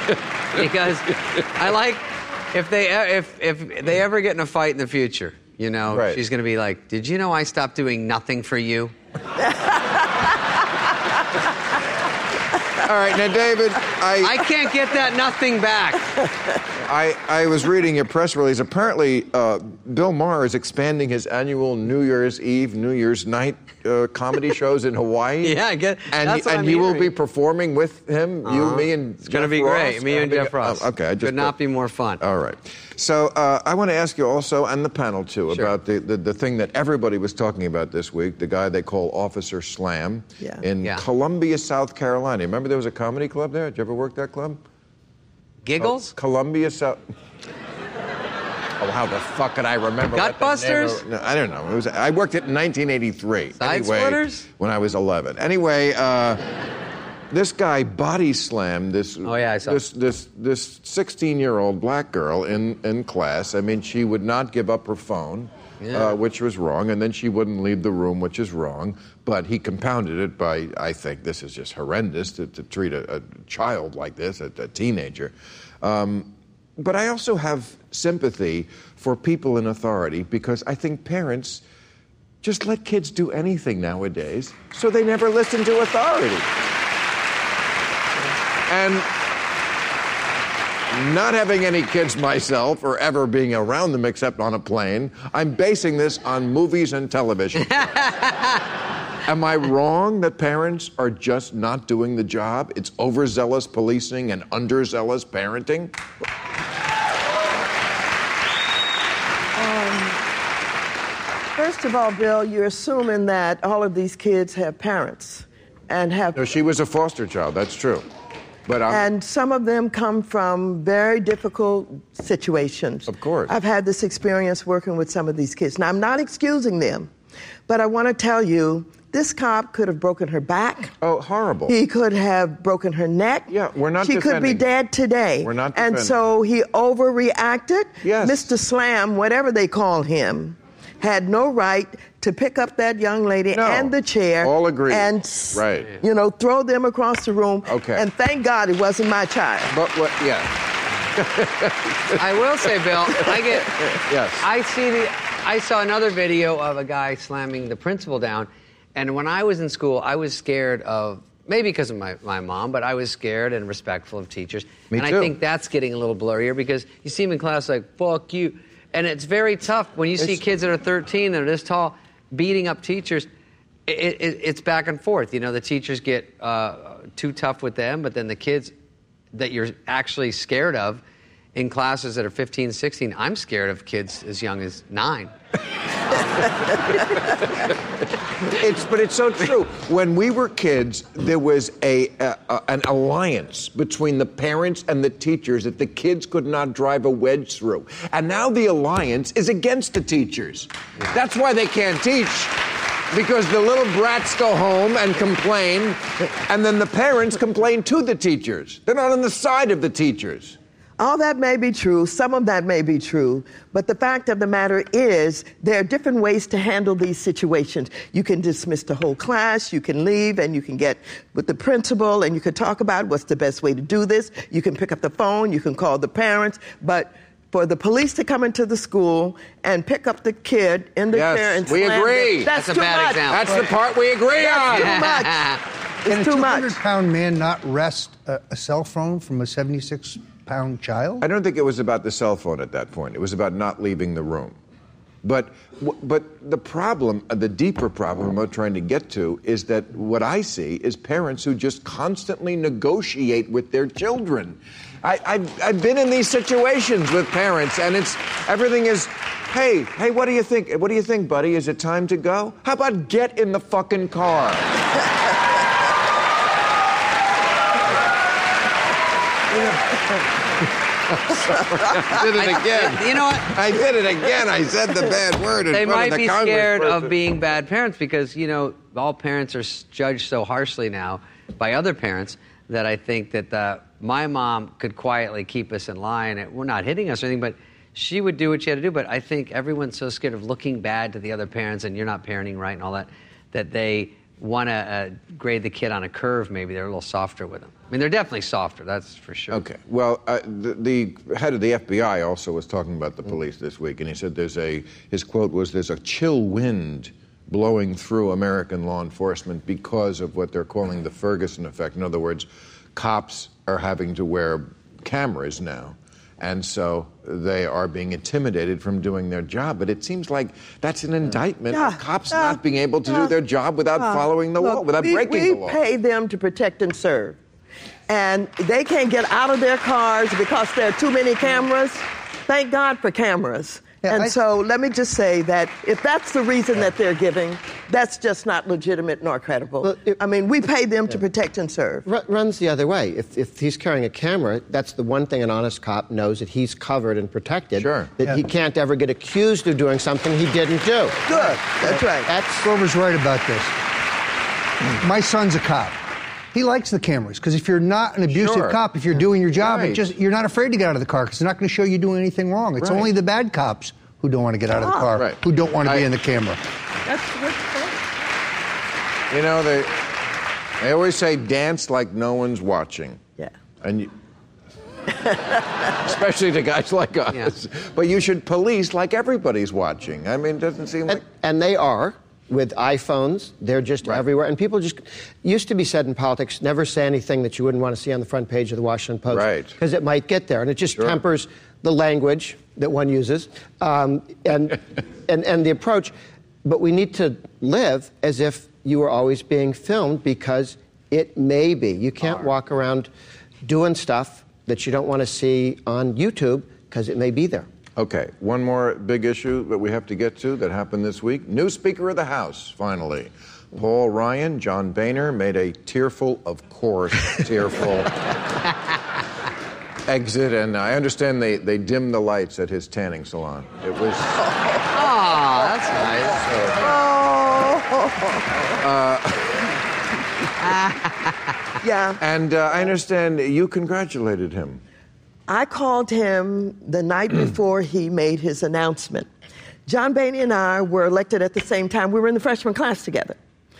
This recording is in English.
because I like if they if if they ever get in a fight in the future, you know, Right. she's going to be like, "Did you know I stopped doing nothing for you?" All right, now, David, I I can't get that nothing back. I, I was reading a press release. Apparently, uh, Bill Maher is expanding his annual New Year's Eve, New Year's night uh, comedy shows in Hawaii. Yeah, I get- And, that's and I'm you will be performing with him, you, me, and It's going to be Ross? great. Me and Jeff. Ross. Oh, okay, I just could not be more fun. All right. So uh, I want to ask you also, and the panel too, Sure. about the, the, the thing that everybody was talking about this week, the guy they call Officer Slam Yeah. in Yeah. Columbia, South Carolina. Remember there was a comedy club there? Did you ever work that club? Giggles? Columbia, South. Oh, how the fuck could I remember? Gutbusters? No, I don't know. It was. I worked it in 1983. Side anyway, splitters? When I was 11. Anyway, uh, this guy body slammed this. Oh, yeah, I saw this this this 16 year old black girl in in class. I mean, she would not give up her phone. Yeah. Uh, which was wrong, and then she wouldn't leave the room, which is wrong. But he compounded it by, I think this is just horrendous to, to treat a, a child like this, a, a teenager. Um, but I also have sympathy for people in authority because I think parents just let kids do anything nowadays, so they never listen to authority. And not having any kids myself or ever being around them except on a plane, I'm basing this on movies and television. Am I wrong that parents are just not doing the job? It's overzealous policing and underzealous parenting? Um, first of all, Bill, you're assuming that all of these kids have parents and have. No, she was a foster child, that's true. But I'm- and some of them come from very difficult situations. Of course. I've had this experience working with some of these kids. Now, I'm not excusing them, but I want to tell you this cop could have broken her back. Oh, horrible. He could have broken her neck. Yeah, we're not She could be dead today. We're not defending. And so he overreacted. Yes. Mr. Slam, whatever they call him, had no right to pick up that young lady No. and the chair. All agree. And Right. you know, throw them across the room. Okay. And thank God it wasn't my child. But what? Yeah. I will say, Bill, I get. Yes. I see the. I saw another video of a guy slamming the principal down, and when I was in school, I was scared of maybe because of my, my mom, but I was scared and respectful of teachers. Me and too. I think that's getting a little blurrier because you see them in class like "fuck you," and it's very tough when you see kids that are 13 that are this tall beating up teachers. It, it, it's back and forth. You know, the teachers get uh, too tough with them, but then the kids that you're actually scared of in classes that are 15, 16. I'm scared of kids as young as nine. It's, but it's so true. When we were kids, there was a, a, a- an alliance between the parents and the teachers that the kids could not drive a wedge through. And now the alliance is against the teachers. That's why they can't teach. Because the little brats go home and complain, and then the parents complain to the teachers. They're not on the side of the teachers. All that may be true, some of that may be true, but the fact of the matter is there are different ways to handle these situations. You can dismiss the whole class, you can leave, and you can get with the principal and you can talk about what's the best way to do this. You can pick up the phone, you can call the parents, but for the police to come into the school and pick up the kid in the Yes, chair and we slam agree. them, that's, That's a too bad much. example. That's the part we agree on. That's too much. Can It's a too much. 200 pound man not wrest a, a cell phone from a 76 pound child? I don't think it was about the cell phone at that point. It was about not leaving the room. But, but the problem, uh, the deeper problem I'm trying to get to is that what I see is parents who just constantly negotiate with their children. I, I've, I've been in these situations with parents, and it's everything is, hey, hey, what do you think? What do you think, buddy? Is it time to go? How about get in the fucking car? I did it again. You know what? I did it again. I said the bad word in They front might of the be scared congressperson. of being bad parents because, you know, all parents are judged so harshly now by other parents that I think that uh, my mom could quietly keep us in line. And We're not hitting us or anything, but she would do what she had to do. But I think everyone's so scared of looking bad to the other parents and you're not parenting right and all that, that they want to uh, grade the kid on a curve. Maybe they're a little softer with them. I mean, they're definitely softer, that's for sure. Okay. Well, uh, the, the head of the FBI also was talking about the police this week, and he said there's a, his quote was, there's a chill wind blowing through American law enforcement because of what they're calling the Ferguson effect. In other words, cops are having to wear cameras now. And so they are being intimidated from doing their job. But it seems like that's an indictment Yeah, of cops yeah, not being able to yeah. do their job without Uh, following the law, without we, breaking we the law. We pay them to protect and serve. And they can't get out of their cars because there are too many mm. cameras. Thank God for cameras. Yeah, and I- so let me just say that if that's the reason that they're giving, that's just not legitimate nor credible. Well, it- I mean, we pay them to protect and serve. Ru- runs the other way. If, if he's carrying a camera, that's the one thing an honest cop knows that he's covered and protected. Sure. That he can't ever get accused of doing something he didn't do. Good. That's right. That's Grover's right about this. My son's a cop. He likes the cameras because if you're not an abusive Sure. cop, if you're doing your job, Right. it just you're not afraid to get out of the car because it's not going to show you doing anything wrong. It's Right. only the bad cops who don't want to get out of the Ah. car, Right. who don't want to be in the camera. That's, that's You know, they, they always say dance like no one's watching. Yeah. And you, especially to guys like us. Yeah. But you should police like everybody's watching. I mean, it doesn't seem like. and, and they are with iPhones. They're just Right. everywhere, and people just used to be said in politics: never say anything that you wouldn't want to see on the front page of the Washington Post, Right. Because it might get there, and it just Sure. tempers the language that one uses um, and, and and the approach. But we need to live as if you are always being filmed because it may be. You can't walk around doing stuff that you don't want to see on YouTube because it may be there. Okay, one more big issue that we have to get to that happened this week. New Speaker of the House, finally. Paul Ryan, John Boehner made a tearful, of course, tearful exit, and I understand they, they dimmed the lights at his tanning salon. It was. Oh, that's nice. Oh. Yeah. And uh, I understand you congratulated him. I called him the night before he made his announcement. John Boehner and I were elected at the same time. We were in the freshman class together.